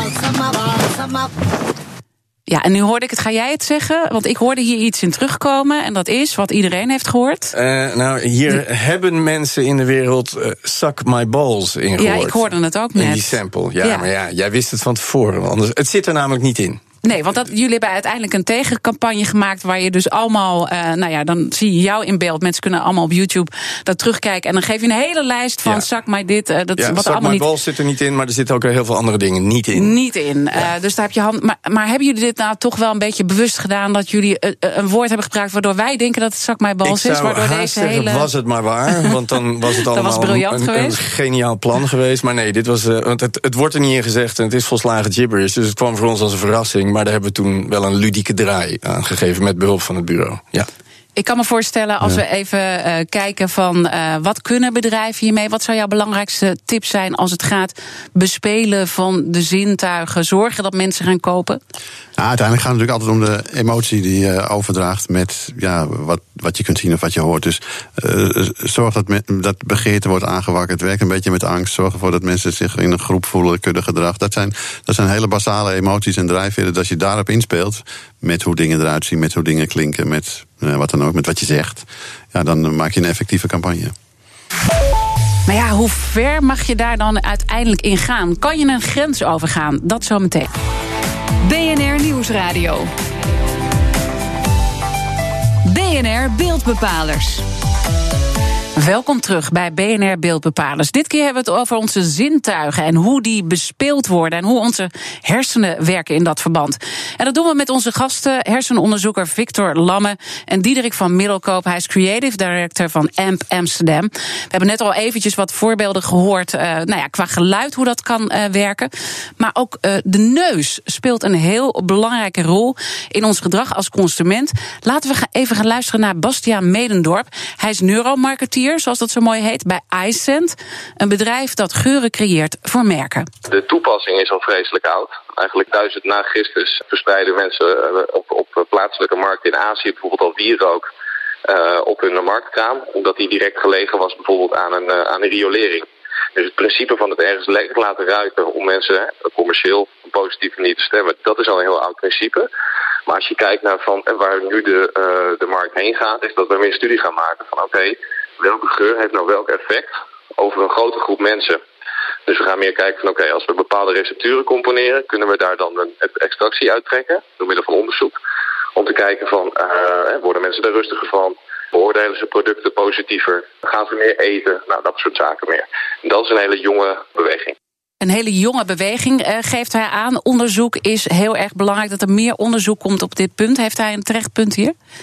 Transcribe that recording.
Ja, en nu hoorde ik het, ga jij het zeggen? Want ik hoorde hier iets in terugkomen. En dat is wat iedereen heeft gehoord. Uh, nou, hier hebben mensen in de wereld uh, suck my balls in gehoord. Ja, ik hoorde het ook net. In die sample. Ja, Ja. maar ja, jij wist het van tevoren. Anders, het zit er namelijk niet in. Nee, want dat, jullie hebben uiteindelijk een tegencampagne gemaakt. waar je dus allemaal. eh, nou ja, dan zie je jou in beeld. Mensen kunnen allemaal op YouTube dat terugkijken. En dan geef je een hele lijst van. Ja. zak mij dit. eh, dat Ja, wat allemaal niet. balls zit er niet in, maar er zitten ook heel veel andere dingen niet in. Niet in. Eh, dus daar heb je hand. Maar, maar hebben jullie dit nou toch wel een beetje bewust gedaan? Dat jullie een woord hebben gebruikt. waardoor wij denken dat het zak mij Ik bals is? Waardoor deze zeggen, hele. was het maar waar. Want dan was het Dat allemaal was briljant een, een, geweest. geniaal plan geweest. Maar nee, dit was, want het, het wordt er niet in gezegd en het is volslagen gibberish. Dus het kwam voor ons als een verrassing. Maar daar hebben we toen wel een ludieke draai aan gegeven met behulp van het bureau. Ja. Ik kan me voorstellen, als we even eh, kijken van eh, wat kunnen bedrijven hiermee? Wat zou jouw belangrijkste tip zijn als het gaat bespelen van de zintuigen? Zorgen dat mensen gaan kopen? Nou, uiteindelijk gaat het natuurlijk altijd om de emotie die je overdraagt met ja, wat, wat je kunt zien of wat je hoort. Dus uh, zorg dat, me, dat begeerte wordt aangewakkerd. Werk een beetje met angst. Zorg ervoor dat mensen zich in een groep voelen, kunnen gedrag. Dat zijn, dat zijn hele basale emoties en drijfveren. Dat als je daarop inspeelt, met hoe dingen eruit zien, met hoe dingen klinken, met wat dan ook, met wat je zegt, ja, dan maak je een effectieve campagne. Maar ja, hoe ver mag je daar dan uiteindelijk in gaan? Kan je een grens overgaan? Dat zo meteen. BNR Nieuwsradio. BNR Beeldbepalers. Welkom terug bij BNR Beeldbepalers. Dit keer hebben we het over onze zintuigen en hoe die bespeeld worden en hoe onze hersenen werken in dat verband. En dat doen we met onze gasten, hersenonderzoeker Victor Lamme en Diederik van Middelkoop. Hij is creative director van AMP Amsterdam. We hebben net al eventjes wat voorbeelden gehoord, uh, nou ja, qua geluid hoe dat kan uh, werken. Maar ook uh, de neus speelt een heel belangrijke rol in ons gedrag als consument. Laten we even gaan luisteren naar Bastiaan Medendorp. Hij is neuromarketeer zoals dat zo mooi heet, bij iScent. Een bedrijf dat geuren creëert voor merken. De toepassing is al vreselijk oud. Eigenlijk duizend na Christus verspreiden mensen op, op plaatselijke markten in Azië bijvoorbeeld al wierook uh, op hun marktkraam. Omdat die direct gelegen was bijvoorbeeld aan een, uh, aan een riolering. Dus het principe van het ergens lekker laten ruiken om mensen commercieel een positieve manier te stemmen, dat is al een heel oud principe. Maar als je kijkt naar van, waar nu de, de markt heen gaat, is dat we meer studie gaan maken van oké, welke geur heeft nou welk effect over een grote groep mensen. Dus we gaan meer kijken van oké, als we bepaalde recepturen componeren, kunnen we daar dan een extractie uittrekken door middel van onderzoek. Om te kijken van, uh, worden mensen er rustiger van? Beoordelen ze producten positiever? Gaan ze meer eten? Nou, dat soort zaken meer. Dat is een hele jonge beweging. Een hele jonge beweging uh, geeft hij aan. Onderzoek is heel erg belangrijk dat er meer onderzoek komt op dit punt. Heeft hij een terecht punt hier?